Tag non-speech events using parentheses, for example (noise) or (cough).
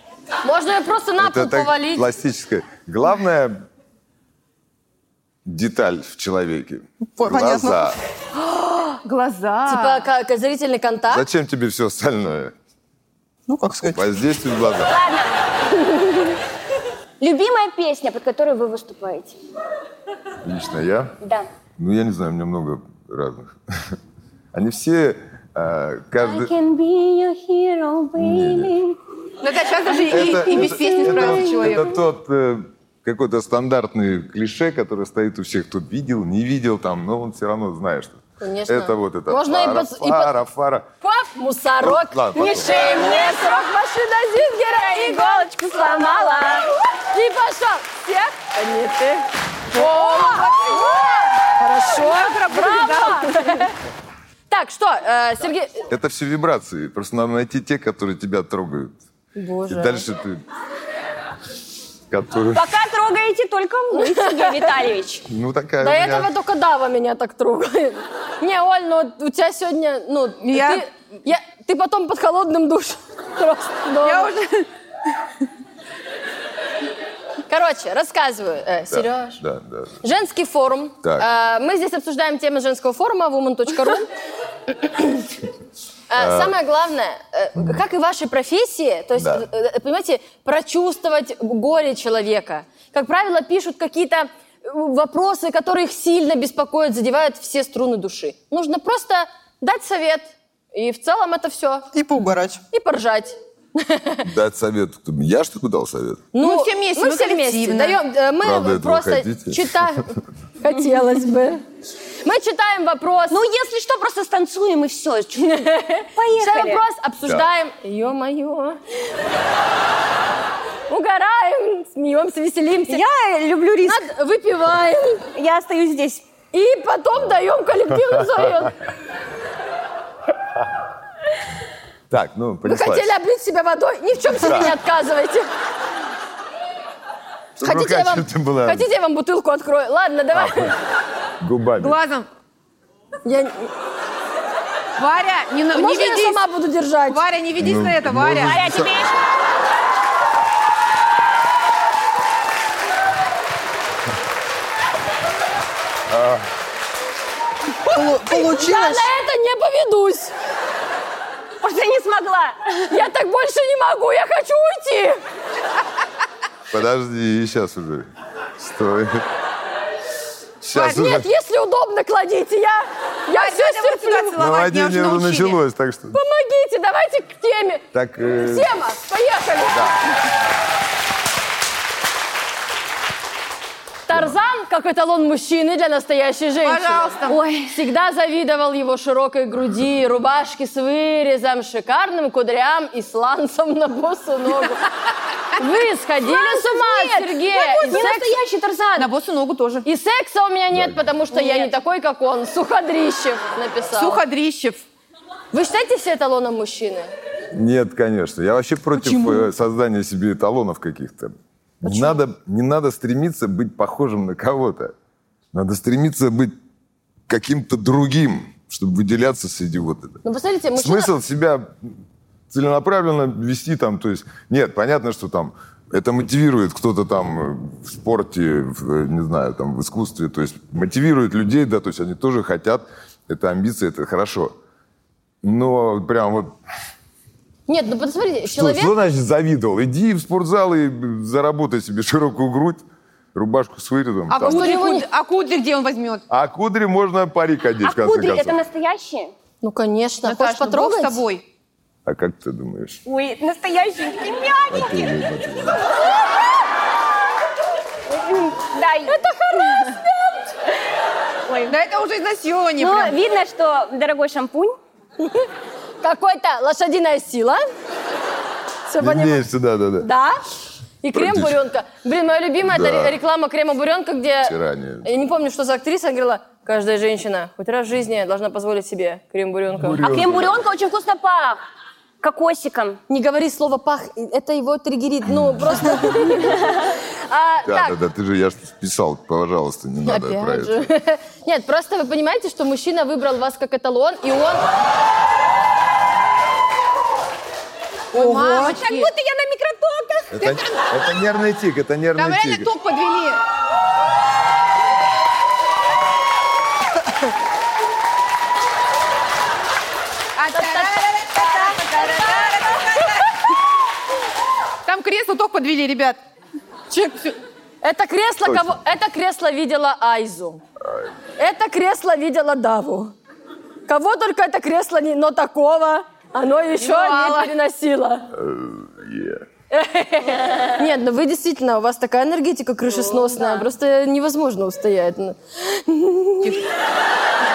Можно ее просто на пол Это так повалить. пластическое. Главная деталь в человеке. Понятно. Глаза. Глаза. Типа как зрительный контакт. Зачем тебе все остальное? Ну, как сказать, Воздействие в глаза. Ладно. Любимая песня, под которую вы выступаете? Лично я. Да. Ну, я не знаю, у меня много разных. (laughs) Они все, а, I каждый... can be your hero, baby. Наташа, сейчас ну даже и, и без песни это- справился человек. это тот э, какой-то стандартный клише, который стоит у всех. Тут видел, не видел там, но он все равно знает, что... Конечно. Это вот это. Можно и фара, под- и под- фара, фара. Пап, мусорок, Ну, ладно, не потом. шей мне срок, машина Зингера иголочку сломала. И пошел всех, а не ты. О, Хорошо, браво. Так, что, э, Сергей... Это все вибрации. Просто надо найти те, которые тебя трогают. И дальше ты... Которые... Пока трогаете только вы, Сергей Витальевич. Ну, такая До у меня. этого только Дава меня так трогает. (laughs) Не, Оль, ну у тебя сегодня, ну, Я- ты, я- ты потом под холодным душем. (laughs) Просто дома. Я уже... Короче, рассказываю, э, Да, Сереж. Да, да. Женский форум. Так. Э, Мы здесь обсуждаем темы женского форума woman.ru. Э, Самое главное, э, как и в вашей профессии, то есть, Да. э, э, понимаете, прочувствовать горе человека. Как правило, пишут какие-то э, вопросы, которые их сильно беспокоят, задевают все струны души. Нужно просто дать совет, и в целом это все, и поугарать. и поржать. Дать совет. Я что дал совет? Мы все вместе, мы все Ну, вместе. коллективно. Даем, э, мы Правда, этого просто хотите? (laughs) читаем. Хотелось бы. Мы читаем вопрос. Ну, если что, просто станцуем и все. читаем Поехали. вопрос, обсуждаем. Ё-моё. Угораем, смеемся, веселимся. Я люблю риск. Над- Выпиваем. А- Я остаюсь здесь. И потом даем (laughs) коллективный совет. Так, ну, Вы понеслась. хотели облить себя водой? Ни в чем себе не отказывайте. Чтобы Хотите, я рука вам, чистой Ну, была. А, хотите, я вам бутылку открою? Ладно, давай. Губами. Глазом. Я- Варя, не, на- не Можно я ведись. сама буду держать? Варя, не ведись Ну, на это, Варя. можно. Варя, тебе еще... Полу- Я на получилось. это не поведусь. Просто не смогла. Я так больше не могу, я хочу уйти. Подожди, сейчас уже. Стой. Сейчас уже. Нет, если удобно, кладите. Я, я все Надо вот сюда стерплю. Ну, целовать, меня уже один уже научили. началось, так что... Помогите, давайте к теме. Так, э, Тема, поехали. Тарзан, как эталон мужчины для настоящей женщины. Пожалуйста. Ой, всегда завидовал его широкой груди, рубашке с вырезом, шикарным кудрям и сланцем на босу ногу. Вы сходили с ума, Сергей? И Не секс- настоящий Тарзан. На боссу ногу тоже. И секса у меня нет, потому что я не такой, как он. Суходрищев написал. Суходрищев. Вы считаете себя эталоном мужчины? Нет, конечно. Я вообще против э, создания себе эталонов каких-то. Не надо, не надо стремиться быть похожим на кого-то. Надо стремиться быть каким-то другим, чтобы выделяться среди вот этого. Ну, посмотрите, мужчина... Смысл себя целенаправленно вести там, то есть, нет, понятно, что там это мотивирует кто-то там э, в спорте, в, э, не знаю, там в искусстве, то есть мотивирует людей, да, то есть они тоже хотят, это амбиции, это хорошо. Но прям вот Нет, ну, посмотрите, что, человек... что значит завидовал? Иди в спортзал и э, заработай себе широкую грудь, рубашку с вырезом. А там. кудри, него не- куд- а кудри где он возьмет? А кудри можно парик одеть, А в конце кудри концов. это настоящие? Ну, конечно. Наташ, Хочешь ну, бог потрогать? с тобой. А как ты думаешь? Ой, настоящие. Такие мягенькие. Да, Ну, это Да это уже изнасилование Ну, прям. видно, что дорогой шампунь. А Какой-то лошадиная сила. Все понимаю. Имеешь, да, да, да. Да. И Практически. крем-буренка. Блин, моя любимая это Да. ре- реклама крема-буренка, где... Тирания. Я не помню, что за актриса она говорила, каждая женщина хоть раз в жизни должна позволить себе крем-буренку. А крем-буренка очень вкусно пах. Кокосиком. Не говори слово пах, это его триггерит. Ну, (laughs) просто... А, Да, так, да, да, ты же, я же писал, пожалуйста, не надо про Опять это. же. (laughs) Нет, просто вы понимаете, что мужчина выбрал вас как эталон, и он... Ой, Как мамочки. будто я на микротоках. Это, это нервный тик, это нервный Там реально тик. ток подвели. подвели, ребят. Человек всё- Это кресло, Точно. кого... это кресло видела Айзу. Это кресло видела Даву. Кого только это кресло не... Но такого оно еще Мало. не переносило. Э, Нет, ну вы действительно, у вас такая энергетика крышесносная, просто невозможно устоять. Ну,